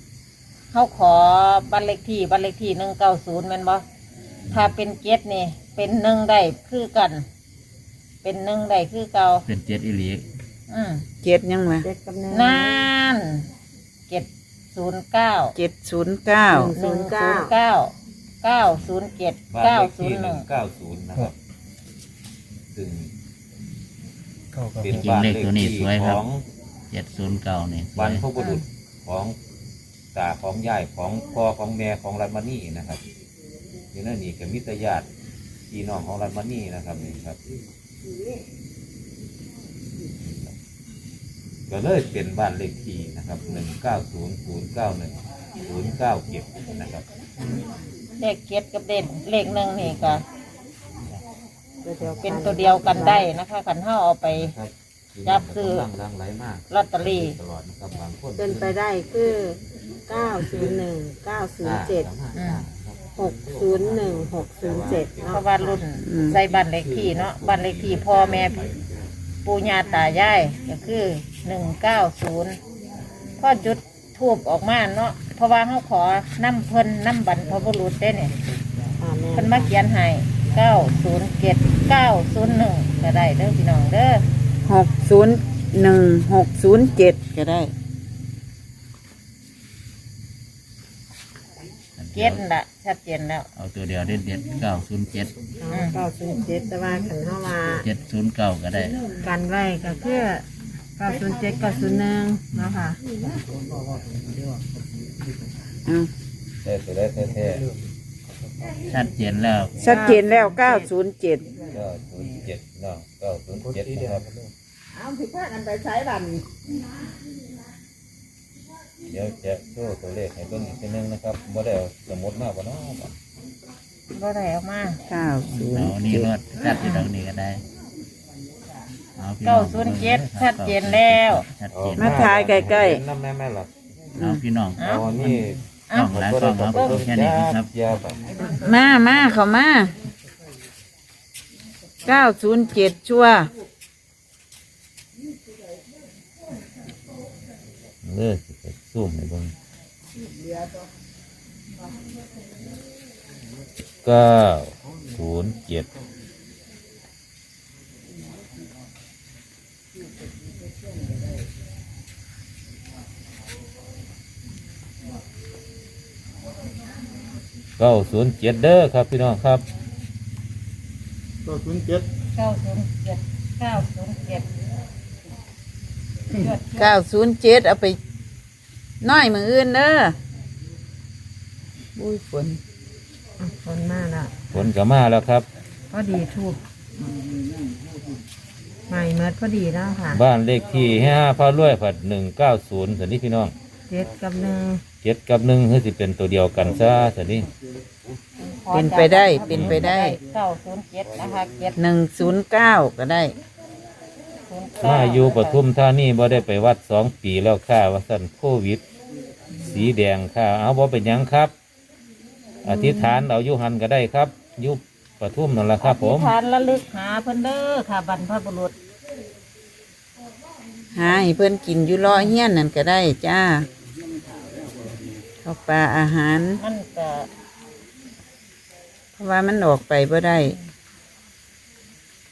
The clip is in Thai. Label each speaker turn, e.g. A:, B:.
A: ๆเขาขอบ้านเลขที่บ้านเลขที่หนึ่งเก้าศูนย์แม่นบ่ถ้าเป็นเจ็ดนี่ เป็นหนึ่งได้คือกัน เป็นหนึ่งได้คือเก่า
B: เป็นเจ็ดอีหลี
A: อืม
C: เจ็ดยังวะ
D: เจ็ดกับหนึ่ง
A: นานเจ็ด ศูนย์เก้า
C: เจ็ดศูนย์เก้า
A: หนึ่งศูนย์เก้าเก้าศูนย์เจ็ด
E: บ้าน
A: เก้า
E: เลข
A: ศู
E: ที่
A: นย์
E: ห
A: ห
E: นึ่
A: นึ่
E: ง
A: ง
E: เก้าศูนย์นะครับซึ่ง
B: จ
E: เป็น
B: ริง
E: บ้าน
B: เล
E: เล
B: ข
E: ข
B: ตัวนี้
E: ที่
B: สวยค
E: ข
B: รับ
E: อง
B: เจ็ดศูนย์เก้านี่ส
E: บร
B: ว
E: ร
B: ย
E: พบุรุษของตาของยายของพ่อของแม่ของรัตมานี่นะครับอยู่นั่นนี่กับมิตรญาติพี่น้องของรัตมานี่นะครับนี่ครับ ก็เลยเป็นบ้านเลขที่นะครับหนึ่งเก้าศูนย์ศูนย์เก้าหนึ่งศูนย์เก้าเจ็ดนะครับ
A: เลขเจ็ดกับเด่นเลขหนึ่งนี่ก็เป็นตัวเดียวกันได้นะคะขันห้าเอาไป
E: ครับ
A: จับซื้อ
E: กำลังรังไหลมาก
A: ลอตเตอรี่
E: ตลอดนะครับบางคน
D: เป็นไปได้คือเก้าศูนย์หนึ่งเก้าศูนย์เจ็ด
A: อืม
D: หกศูนย์หนึ่งหกศูนย์เจ็ด
A: เพ
D: เนาะ
A: ราะว่ารุ่นใส่บ้านเลขที่เนาะบ้านเลขที่พ่อแม่ปู่ย่าตายายก็คือ หนึ่งเก้าศูนย์พ่อจุดทูบออกมาเนาะเพราะว่าเขาขอน้ำเพิ่นน้ำบรรพบุรุษได้เนี่ย
D: อ่าแม่
A: เพิ่นมาเขียนให้เก้าศูนย์เจ็ดเก้าศูนย์หนึ่งก็ได้เด้อพี่น้องเด้อ
C: หกศูนย์หนึ่งหกศูนย์เจ็ดก็ได้
A: เก็ดละชัดเจนแล้ว
B: เอาตัวเดียวเด็ดเด็ดเก้าศูนย์เจ็ด
D: เก้าศูนย์เจ็ดแต่ว่าขันเข้ามา
B: เจ็ดศูนย์เก้าก็ได้
D: กันไว้ก็คือเก้าศูนย์เจ็ดเก้าศูนย์หนึ่งเนาะค่ะ
C: เอา
E: แท้ตัวได้แท้แท้
B: ชัดเจนแล้ว
C: ชัดเจนแล้วเก้าศูนย์เจ็ด
E: เก้าศูนย์เจ็ดเนาะเก้าศูนย์เจ็ดนะครับ
D: เอาผิดพลาดอันไปใช้บัน
E: เดี๋ยวจะโชว์ตัวเลขให้เบิ่งอีกทีหนึงนะครับบ่ได้เอาสมุดมากกว่าน้อง
A: ก็ได้ออกมา
C: เก้าศูน
B: เอา
C: ย์
B: นี่
C: เจ็ด
B: รถชัดอยู่ตรงนี้ก็ได้อ พี่
A: เก้า
B: อง
A: ศูนย์เจ็ดชัดเจนแล้ว
B: ชัดเจน
C: มาถ่ายใกล้
E: ๆน้ำแม่แม่หลัก
B: เอาพี่น้อง
A: เอา
E: เอานี่
A: เอ้า
B: หลายกล้องครับแค่นี้ครับ
E: ยาไป
C: ๆมามาเข้ามาเก้าศูนย์เจ็ดชัวร์
E: เลิกซุ่มให้เบิ่งเก้าศูนย์เจ็ด เก้าศูนย์เจ็ดเด้อครับพี่น้องครับ
A: เก้าศูนย์เจ็ดเก้าศูนย์เจ็ด
C: เก้าศูนย์เจ็ดเอาไปน้อยมืออื่นเด้อบุ้ยฝน
D: อะคนมากแล้ว
E: ฝนก็มาแล้วครับ
D: พอดีถูกใหม่เมิดพอดีแล้วค่ะ
E: บ้านเลขที่ห้าพารวยผัดหนึ่งเก้าศูนย์สันนี้พี่น้อง
D: เจ็ดกับหนึ่ง
E: เจ็ดกับหนึ่งคือสิเป็นตัวเดียวกันซะสันนี้
C: เป็นไปได้เป็นไปได้
A: เก้าศูนย์เจ็ดนะคะเจ็ด
C: หนึ่งศูนย์เก้าก็ได้
A: ศูนย์
E: มาอยู่ปทุมท่านี่บ่ได้ไปวัดสองปีแล้วค่าว่าสั่นโควิด สีแดงค่าเอาบ่เป็นหยังครับ อธิษฐานเอาอยุหันก็ได้ครับอยุปทุมนั่นแหละครับ ผม
A: ทานระลึกหาเพิ่นเด้อค่ะบรรพบุรุษ
C: หาให้เพื่อนกินอยู่รอเฮี้ยนนั่นก็ได้จ้า เขาปลาอาหาร
A: มันก็
C: เพราะว่ามันออกไปบ่ได้